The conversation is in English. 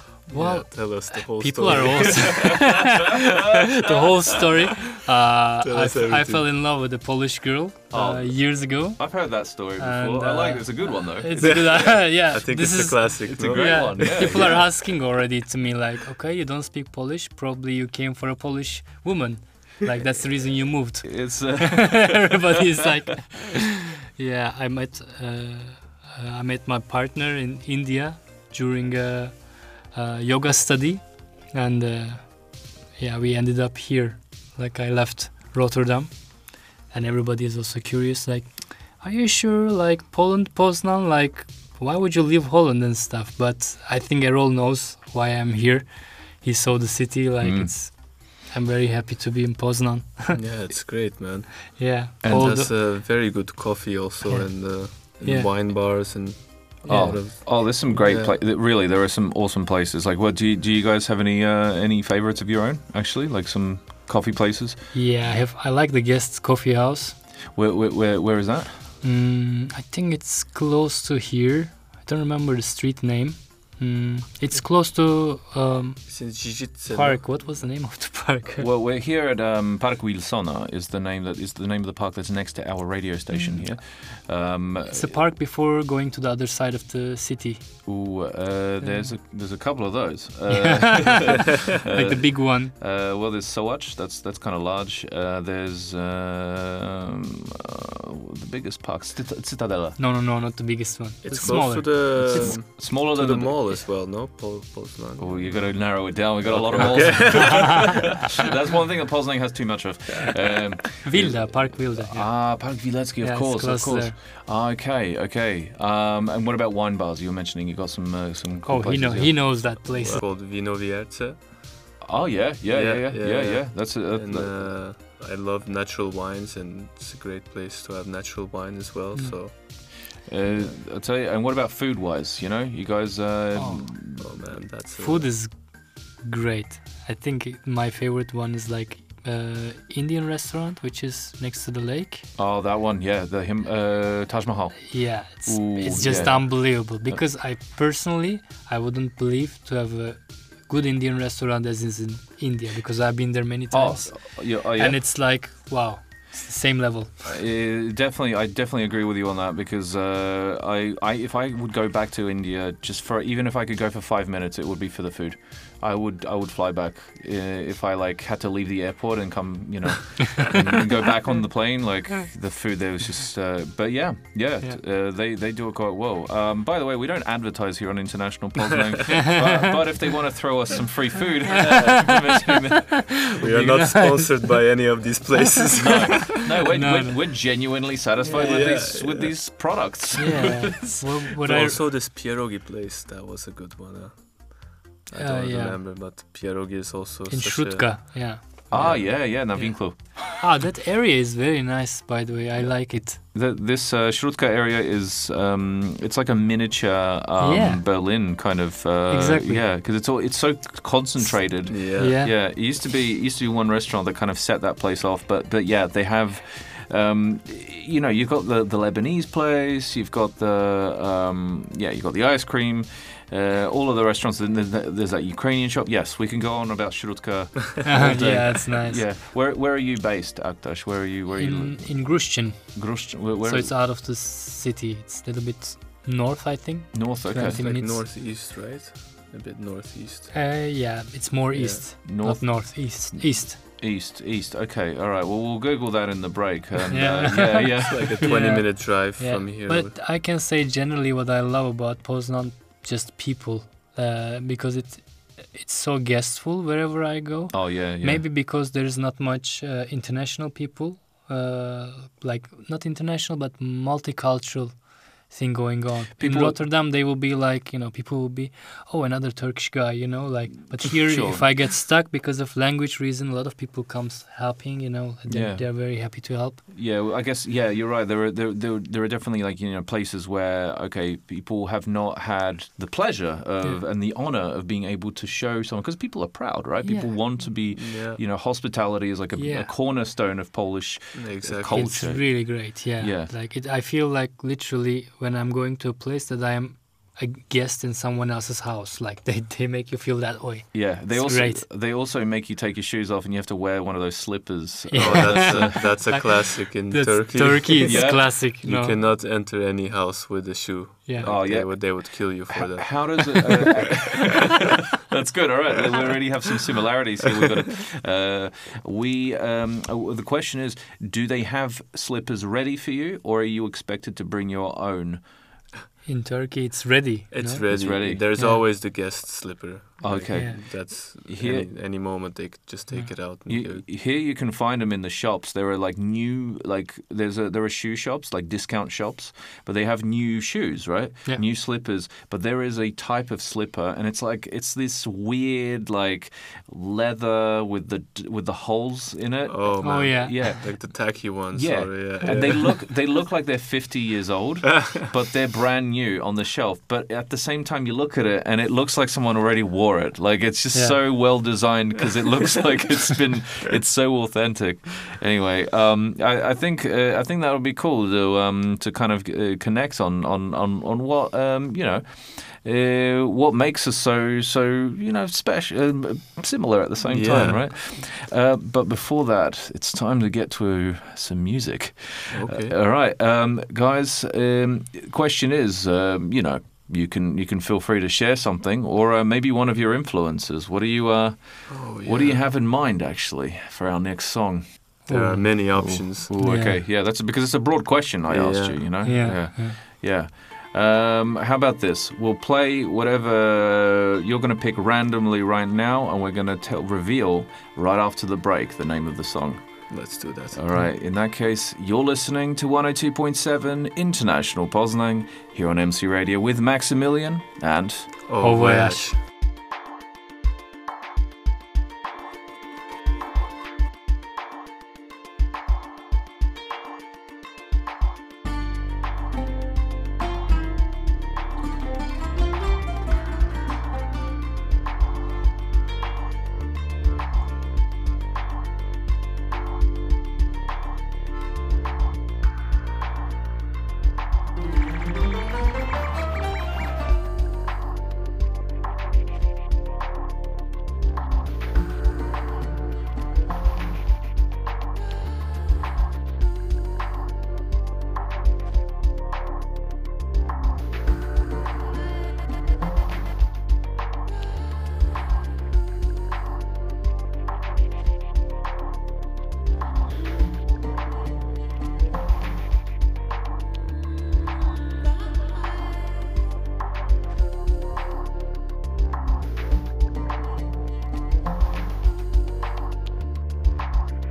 Well, yeah, tell us the whole people story. are awesome. the whole story. Uh, Tell I, us f- I everything. fell in love with a Polish girl uh, Oh. years ago. I've heard that story before. And, I like uh, it. It's a good one, though. It's good. uh, yeah, I think this it's is a classic. it's a great yeah. one, yeah, people are asking already to me like, okay, you don't speak Polish. Probably you came for a Polish woman. Like that's the reason you moved. It's uh, Everybody's like, yeah. I met uh, uh, I met my partner in India during a, a yoga study, and uh, yeah, we ended up here. Like I left Rotterdam, and everybody is also curious. Like, are you sure? Like Poland, Poznan. Like, why would you leave Holland and stuff? But I think Erol knows why I'm here. He saw the city. Like Mm. it's. I'm very happy to be in Poznan. yeah, it's great, man. Yeah, And all it the- uh, very good coffee also, Yeah. and, uh, and Yeah. wine bars and. a Oh. of- oh, there's some great Yeah. places. Really, there are some awesome places. Like, what do you, do you guys have any uh, any favorites of your own? Actually, like some coffee places. Yeah, I have. I like the guest coffee house. Where where where, where is that? Mm, I think it's close to here. I don't remember the street name. Mm, it's close to um, It's in Gigice, park. What was the name of the park? Well, we're here at um, Park Wilsona. Is the name that is the name of the park that's next to our radio station Mm. here. Um, It's a park before going to the other side of the city, ooh, uh, there's a there's a couple of those. Uh, like the big one. Uh, well, there's Soach. That's that's kind of large. Uh, there's um, uh, the biggest park? Cit- Citadella. No, no, no, not the biggest one. It's It's close smaller. to the It's- Smaller to than the the mall as well. No, Pol- Poznan. Oh, you got to narrow it down. We've got a lot of malls. That's one thing that Poznan has too much of. Um, Wilda, Park Wilda. Yeah. Ah, Park Wilecki, of Yeah, it's course, of course. there. Ah, okay, okay. Um, and what about wine bars? You were mentioning you got some uh, some. Cool Oh, he know here. he knows that place. It's called Vino Vierce. Oh yeah, yeah, yeah, yeah, yeah, Yeah, yeah. yeah, yeah. That's a, that- and uh, I love natural wines, and it's a great place to have natural wine as well. Mm. So, uh, I'll tell you. And what about food wise? You know, you guys. Uh, Oh. oh man, that's a- Food is great. I think my favorite one is like uh, Indian restaurant, which is next to the lake. oh, that one. Yeah, the him uh, Taj Mahal. Yeah, it's, Ooh, it's just yeah. unbelievable because I personally I wouldn't believe to have a good Indian restaurant as is in India because I've been there many times. Oh, times yeah, oh, yeah. and it's like wow, it's the same level. Uh, definitely, I definitely agree with you on that because uh, I, I, if I would go back to India, just for even if I could go for five minutes, it would be for the food. I would, I would fly back uh, if I like had to leave the airport and come, you know, and, and go back on the plane. Like the food there was just, uh, but yeah, yeah, Yeah. Uh, they they do it quite well. Um, by the way, we don't advertise here on International Poznan, but, but if they want to throw us some free food, we are not sponsored by any of these places. no, we're, No, we're, no. we're genuinely satisfied with Yeah, these with these products. Yeah, well, what I also this pierogi place, that was a good one. Uh, I Uh, don't yeah. remember, but pierogi is also in such Śródka, yeah. Ah, yeah, yeah, Na Winklu. Ah, that area is very nice, by the way. I like it. The, this uh, Śródka area is um, it's like a miniature um, Yeah. Berlin kind of uh, Exactly. yeah because it's all it's so concentrated. Yeah. yeah. Yeah, it used to be it used to be one restaurant that kind of set that place off, but but yeah, they have. Um, you know, you've got the, the Lebanese place, you've got the um, yeah, you've got the ice cream, uh, all of the restaurants. There's, there's that Ukrainian shop. Yes, we can go on about Śródka. day. yeah, it's nice. Yeah, where where are you based, Aktaş? Where are you? Where are you? In in Gruszczyn, Grush, where, where so it's out of the city. It's a little bit north, I think. north. Okay, It's 20 like northeast, right? A bit northeast. Uh, yeah, it's more Yeah. east, north, not northeast. East. east, east. Okay, all right. Well, we'll Google that in the break. And, Yeah. uh, yeah, yeah. It's like a 20 Yeah. minute drive Yeah, from here. But I can say generally what I love about Poznan, just people, uh, because it's it's so guestful wherever I go. Oh yeah, yeah. Maybe because there's not much uh, international people, uh, like not international but multicultural thing going on. People- In Rotterdam, they will be like, you know, people will be, oh, another Turkish guy, you know, like. But here, Sure. if I get stuck because of language reason, a lot of people comes helping, you know, they're, Yeah. they're very happy to help. Yeah, well, I guess yeah, you're right. There are there, there there are definitely like you know places where okay, people have not had the pleasure of Yeah. and the honor of being able to show someone because people are proud, right? People Yeah. want to be. yeah, You know, hospitality is like a, a cornerstone of Polish. exactly. culture. It's really great, yeah. Yeah. Like it, I feel like literally when I'm going to a place that I am a guest in someone else's house, like they, they make you feel that way. Yeah, they It's also great. they also make you take your shoes off and you have to wear one of those slippers. Yeah. Oh, that's a, that's a classic in That's Turkey. Turkey, it's Yeah. classic. You cannot enter any house with a shoe. yeah. Oh yeah. They yeah. would, they would kill you for How, that. how does it? Uh, that's good. All right, we already have some similarities here. We've got. To, uh, we. Um, uh, the question is, do they have slippers ready for you, or are you expected to bring your own? In Turkey, it's ready. It's know? ready. ready. There's Yeah. always the guest slipper. Okay. Yeah. That's Here- any, any moment they could just take it out. And You, here you can find them in the shops. There are like new, like there's a there are shoe shops, like discount shops, but they have new shoes, right? Yeah. New slippers. But there is a type of slipper, and it's like it's this weird like leather with the with the holes in it. oh, oh man. Oh, yeah. Yeah. Like the tacky ones. Yeah, or, yeah. and they look they look like they're 50 years old, but they're brand new on the shelf. But at the same time, you look at it and it looks like someone already wore it. Like it's just Yeah. so well designed because it looks like it's been it's so authentic. Anyway, um, I, I think uh, I think that would be cool to um, to kind of uh, connect on on on on what um, you know. Uh, what makes us so so you know special, um, similar at the same Yeah. time, right? Uh, but before that, it's time to get to some music. Okay. Uh, all right, um, guys. Um, question is, um, you know, you can you can feel free to share something, or uh, maybe one of your influences. What do you uh, oh, What do you have in mind actually for our next song? there are many options. Ooh, Yeah. okay. Yeah, that's because it's a broad question I asked you, you know? Yeah. yeah. Yeah. Um, how about this? We'll play whatever you're going to pick randomly right now, and we're going to reveal right after the break the name of the song. Let's do that. All right. In that case, you're listening to 102.7 International Poznan here on MC Radio with Maximilian and Oh,